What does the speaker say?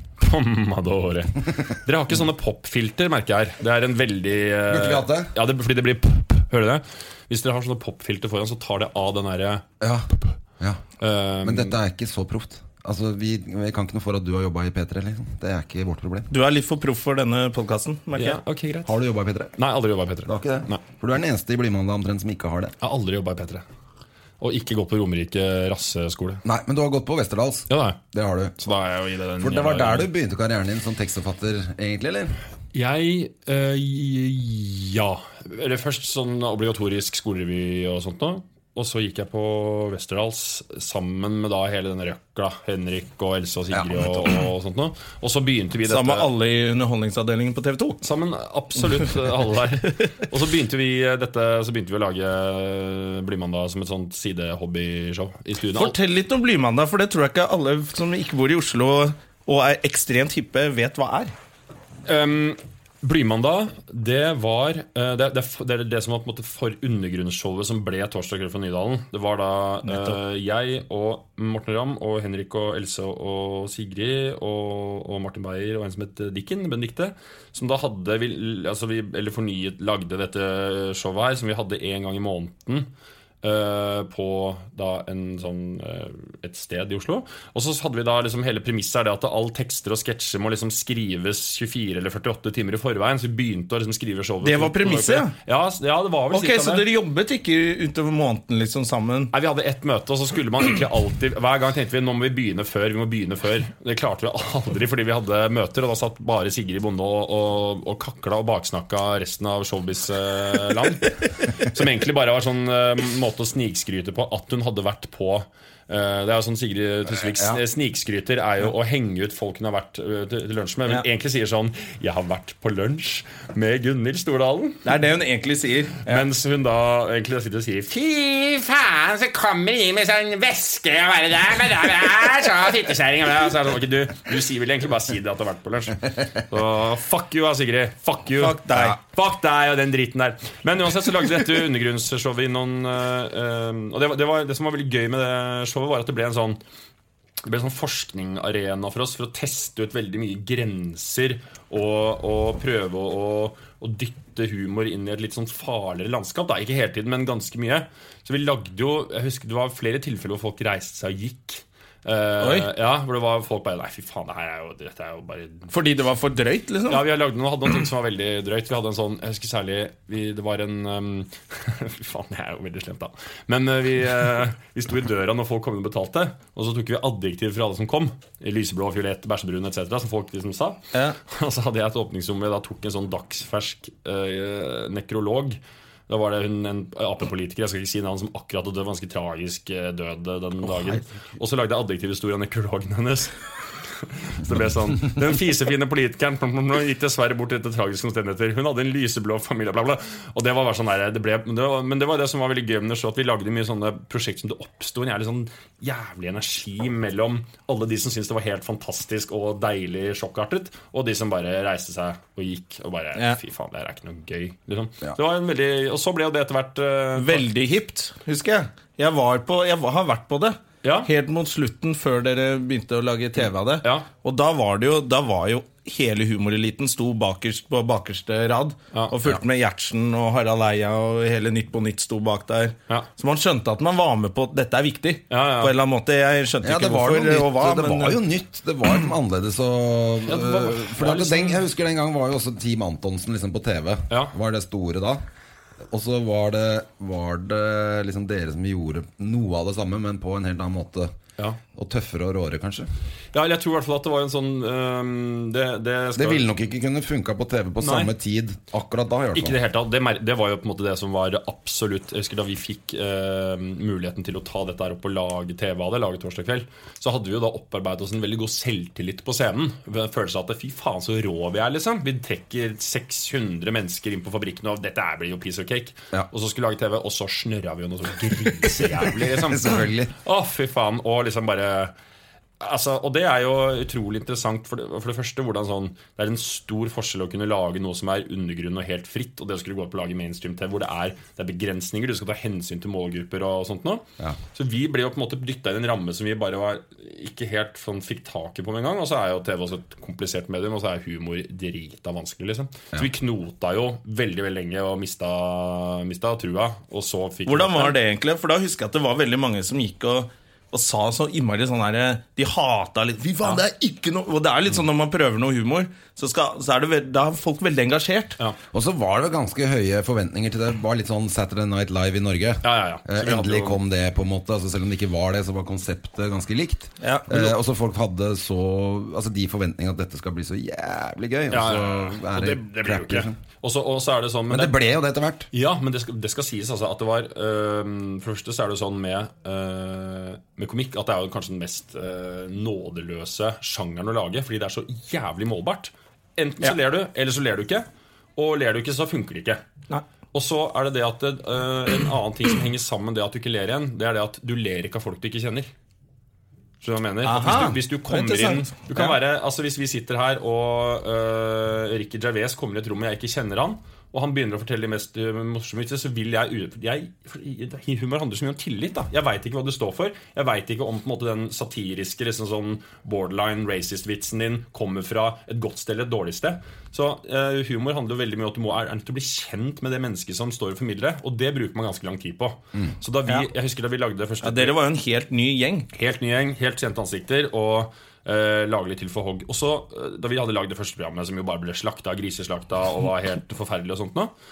Pommadore. Dere har ikke sånne popfilter, merker jeg her. Det er en veldig eh, Burde vi hatt det? Ja, det, fordi det blir pop. Hører du det? Hvis dere har sånne popfilter foran, så tar det av den derre Ja. ja. eh, Men dette er ikke så proft. Altså, vi, vi kan ikke noe for at du har jobba i P3. Liksom. Det er ikke vårt problem. Du er litt for proff for denne podkasten, merker ja, jeg. ok, greit. Har du jobba i P3? Nei, aldri jobba i Du P3. har ikke det? Nei. For du er den eneste i Blimanda omtrent som ikke har det. Jeg har aldri jobba i P3. Og ikke gått på Romerike rasseskole. Nei, Men du har gått på Westerdals. Ja, da. Det har du. Så da er jeg jo i det den For det var der du begynte karrieren din som tekstforfatter, egentlig? eller? Jeg eh, ja. Eller først sånn obligatorisk skolerevy og sånt noe. Og så gikk jeg på Westerdals sammen med da hele den røkla. Henrik og Else og Sigrid Ja, og, og sånt noe. Og så begynte vi dette Sammen med alle i underholdningsavdelingen på TV 2. Sammen, absolutt eh, alle der. Og så begynte vi eh, dette Så begynte vi å lage Blymandag som et sånt sidehobbyshow i studio. Fortell litt om Blymandag, for det tror jeg ikke alle som ikke bor i Oslo og er ekstremt hippe, vet hva er. Um, Blymandag, det var eh, det, det, det er det som var på en måte for undergrunnsshowet som ble Torsdag kveld fra Nydalen. Det var da eh, jeg og Morten Ramm og Henrik og Else og Sigrid og, og Martin Beyer og en som het Dikken, Benedicte, som da hadde vi, altså vi, Eller fornyet, lagde dette showet her, som vi hadde én gang i måneden. eh, på da en sånn eh, et sted i Oslo. Og så hadde vi da liksom hele premisset er det at all tekster og sketsjer må liksom skrives 24 eller 48 timer i forveien. Så vi begynte å liksom skrive showet. Det var premisset, ja? ja? s- Ja, det var vel Ok, cirka Så det. dere jobbet ikke utover måneden liksom sammen? Nei, Vi hadde ett møte, og så skulle man egentlig alltid Hver gang tenkte vi nå må vi begynne før. vi må begynne før Det klarte vi aldri fordi vi hadde møter, og da satt bare Sigrid Bonde og, og, og kakla og baksnakka resten av Showbiz-land. som egentlig bare var sånn eh, måte å snikskryte på at hun hadde vært på eh, det er jo sånn Sigrid Tusvik Ja. Snikskryter er jo å henge ut folk hun har vært eh, til til lunsj med. Men Ja. egentlig sier sånn 'Jeg har vært på lunsj med Gunhild Stordalen'. Det er det hun egentlig sier. Mens hun da egentlig da sitter og sier Fy faen, så kommer de med sånn væske og bare der, men der, der, så fittekjerring og det», og så er det sånn, «Ok, du, du sier vel egentlig bare si det at du har vært på lunsj. Så fuck you, da, Sigrid. Fuck you. Fuck deg. Ja, fuck deg og den driten der. Men uansett så lagde dette undergrunnsshowet i noen eh, eh, Og det, var, det, var, det som var veldig gøy med det showet, var at det ble en sånn det ble en sånn forskningarena for oss for å teste ut veldig mye grenser og, og prøve å, å, å dytte humor inn i et litt sånn farligere landskap. Da. Ikke hele tiden, men ganske mye. Så vi lagde jo Jeg husker det var flere tilfeller hvor folk reiste seg og gikk. Eh, Oi. ja, hvor det var folk bare Nei, fy faen, det her er jo, dette er jo bare Fordi det var for drøyt, liksom? ja, vi har lagd noen, hadde noen ting som var veldig drøyt. Vi hadde en sånn, jeg husker særlig vi, Det var en um, Fy faen, det er jo veldig slemt, da. Men eh, vi, eh, vi sto i døra når folk kom inn og betalte, og så tok vi adjektiv fra alle som kom. I Lyseblå, fiolett, bæsjebrun etc., som folk liksom sa. Ja. Og så hadde jeg et åpningsrom hvor jeg da tok en sånn dagsfersk eh, nekrolog. Da var det hun, en Ap-politiker jeg skal ikke si navn, som akkurat hadde dødd. Ganske tragisk eh, død eh, den dagen. Og så lagde jeg adjektivet stor av nekrologen hennes. Så det ble sånn Den fisefine politikeren plom, plom, plom, gikk dessverre bort etter tragiske omstendigheter. Hun hadde en lyseblå familie, bla, bla. Og det var bare sånn der, det ble, men, det var, men det var det som var veldig gøy med det showet, at vi lagde mye sånne prosjekt som det oppsto en jævlig sånn jævlig energi mellom alle de som syntes det var helt fantastisk og deilig sjokkartet, og de som bare reiste seg og gikk og bare Ja. Fy faen, det her er ikke noe gøy. Liksom. Ja. Det var en veldig, og så ble jo det etter hvert eh, Veldig hipt, husker jeg. Jeg, var på, jeg var- har vært på det. Ja. Helt mot slutten, før dere begynte å lage TV av det. Ja. Og da var, det jo, da var jo hele humoreliten sto bakerst på bakerste rad Ja. og fulgte med Gjertsen og Harald Eia og hele Nytt på Nytt sto bak der. Ja. Så man skjønte at man var med på at dette er viktig. Ja, ja. På en eller annen måte. Jeg skjønte Ja, ikke det var, noe hvorfor nytt, og hva. det men- var jo nytt. Det var liksom annerledes og Ja, det var- øh, det fordi var at liksom- den, Jeg husker den gangen var jo også Team Antonsen liksom på TV. Ja. Var det store da. Og så var det, var det liksom dere som gjorde noe av det samme, men på en helt annen måte. Ja. Og tøffere og råere, kanskje. Ja, eller jeg tror i hvert fall at det var en sånn eh, det, det, skal, Det ville nok ikke kunne funka på TV på Nei. samme tid akkurat da. i hvert Ikke i det fall hele tatt. Det, mer- det var jo på en måte det som var absolutt Jeg husker da vi fikk eh, muligheten til å ta dette her opp og lage TV av det, lage Torsdag kveld, så hadde vi jo da opparbeidet oss en veldig god selvtillit på scenen. Følelsen av at fy faen, så rå vi er, liksom. Vi trekker 600 mennesker inn på fabrikken, og dette her blir jo piece of cake. Ja. Og så skulle vi lage TV, og så snørra vi jo noe sånn grisejævlig, liksom. Selvfølgelig. Å, fy faen. Og liksom bare Altså, og det er jo utrolig interessant, for det, for det første hvordan sånn Det er en stor forskjell å kunne lage noe som er undergrunn og helt fritt, og det å skulle gå opp og lage mainstream-TV hvor det er, det er begrensninger, du skal ta hensyn til målgrupper og sånt noe. Ja. Så vi ble jo på en måte dytta inn i en ramme som vi bare var, ikke helt sånn, fikk taket på med en gang. Og så er jo TV også et komplisert medium, og så er humor drita vanskelig, liksom. Så vi knota jo veldig, veldig lenge og mista, mista trua, og så fikk Hvordan var det egentlig? For da husker jeg at det var veldig mange som gikk og, og sa så innmari sånn her De hata litt Fy faen, det er ikke noe Og det er litt sånn når man prøver noe humor, så, skal, så er det veld, da er folk veldig engasjert. Ja. Og så var det ganske høye forventninger til det. Det var litt sånn Saturday Night Live i Norge. Ja, ja, ja. Så vi Eh, hadde Endelig jo- kom det, på en måte. Altså, selv om det ikke var det, så var konseptet ganske likt. Ja. Eh, og så folk hadde så Altså de forventningene at dette skal bli så jævlig gøy. Ja, ja, og ja. så Altså, Og er det, det ble jo crap, ikke. liksom. Og så, og så er det sånn Men det ble jo det etter hvert. Ja, men det skal, det skal sies altså at det var øhm, For det første så er det jo sånn med, øh, med komikk at det er jo kanskje den mest øh, nådeløse sjangeren å lage, fordi det er så jævlig målbart. Enten så ler du, eller så ler du ikke. Og ler du ikke, så funker det ikke. Nei. Og så er det det at øh, en annen ting som henger sammen med det at du ikke ler igjen, det er det at du ler ikke av folk du ikke kjenner. Skjønner du hva jeg mener? Aha. Hvis, du, hvis du Det kommer er inn interessant. du kan Ja. være, altså Hvis vi sitter her og øh, Ricky Gervais kommer i et rom og jeg ikke kjenner han, og han begynner å fortelle de mest øh, morsomme vitser, så vil jeg, u- jeg for i- Humor handler så mye om tillit. da Jeg veit ikke hva du står for. Jeg veit ikke om på en måte, den satiriske liksom sånn borderline racist-vitsen din kommer fra et godt sted eller et dårlig sted. Så øh, humor handler jo veldig mye om at du må er, er nødt til å bli kjent med det mennesket som står og formidler det, og det bruker man ganske lang tid på. Så da vi, Jeg husker da vi lagde det første Mm. Ja, dere var jo en helt ny gjeng. Helt ny gjeng, helt kjente ansikter og eh, lage litt til for hogg. Og så, eh, da vi hadde lagd det første programmet, som jo bare ble slakta, griseslakta og var helt forferdelig, og sånt nå,